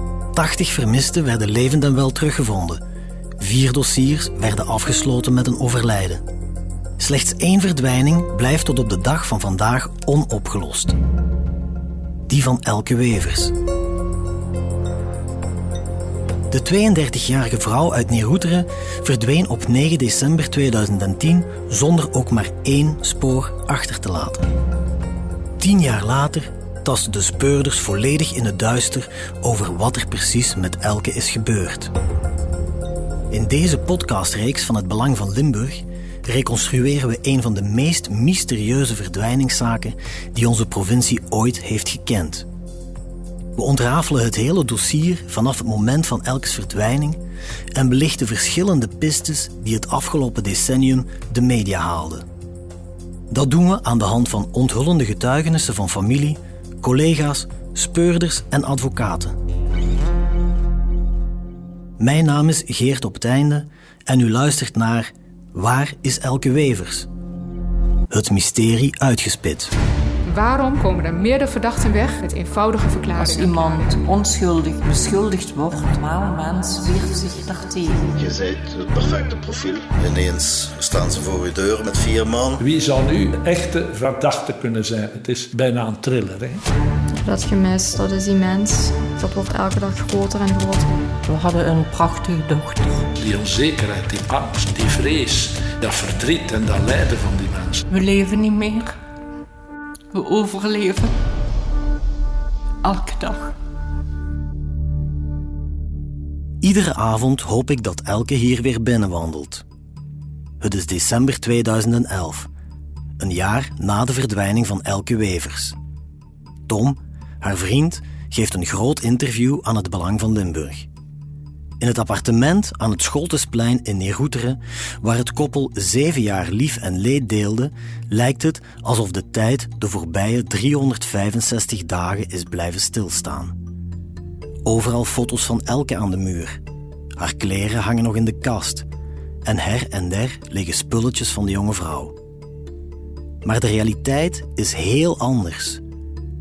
80 vermisten werden levend en wel teruggevonden. Vier dossiers werden afgesloten met een overlijden. Slechts één verdwijning blijft tot op de dag van vandaag onopgelost. Die van Elke Wevers. De 32-jarige vrouw uit Neerhoeteren verdween op 9 december 2010 zonder ook maar één spoor achter te laten. Tien jaar later tasten de speurders volledig in het duister over wat er precies met Elke is gebeurd. In deze podcastreeks van het Belang van Limburg reconstrueren we een van de meest mysterieuze verdwijningszaken die onze provincie ooit heeft gekend. We ontrafelen het hele dossier vanaf het moment van Elkes verdwijning en belichten verschillende pistes die het afgelopen decennium de media haalden. Dat doen we aan de hand van onthullende getuigenissen van familie, collega's, speurders en advocaten. Mijn naam is Geert op het en u luistert naar Waar is Elke Wevers? Het mysterie uitgespit. Waarom komen er meerdere verdachten weg met eenvoudige verklaringen? Als iemand onschuldig beschuldigd wordt, een normale mens weert zich daartegen. Je bent het perfecte profiel. Ineens staan ze voor je deur met vier man. Wie zal nu de echte verdachte kunnen zijn? Het is bijna een thriller. Hè? Dat gemis, dat is immens. Dat wordt elke dag groter en groter. We hadden een prachtige dochter. Die onzekerheid, die angst, die vrees, dat verdriet en dat lijden van die mensen. We leven niet meer. Overleven. Elke dag. Iedere avond hoop ik dat Elke hier weer binnenwandelt. Het is december 2011, een jaar na de verdwijning van Elke Wevers. Tom, haar vriend, geeft een groot interview aan het Belang van Limburg. In het appartement aan het Scholtesplein in Neergoeteren, waar het koppel zeven jaar lief en leed deelde, lijkt het alsof de tijd de voorbije 365 dagen is blijven stilstaan. Overal foto's van Elke aan de muur. Haar kleren hangen nog in de kast. En her en der liggen spulletjes van de jonge vrouw. Maar de realiteit is heel anders.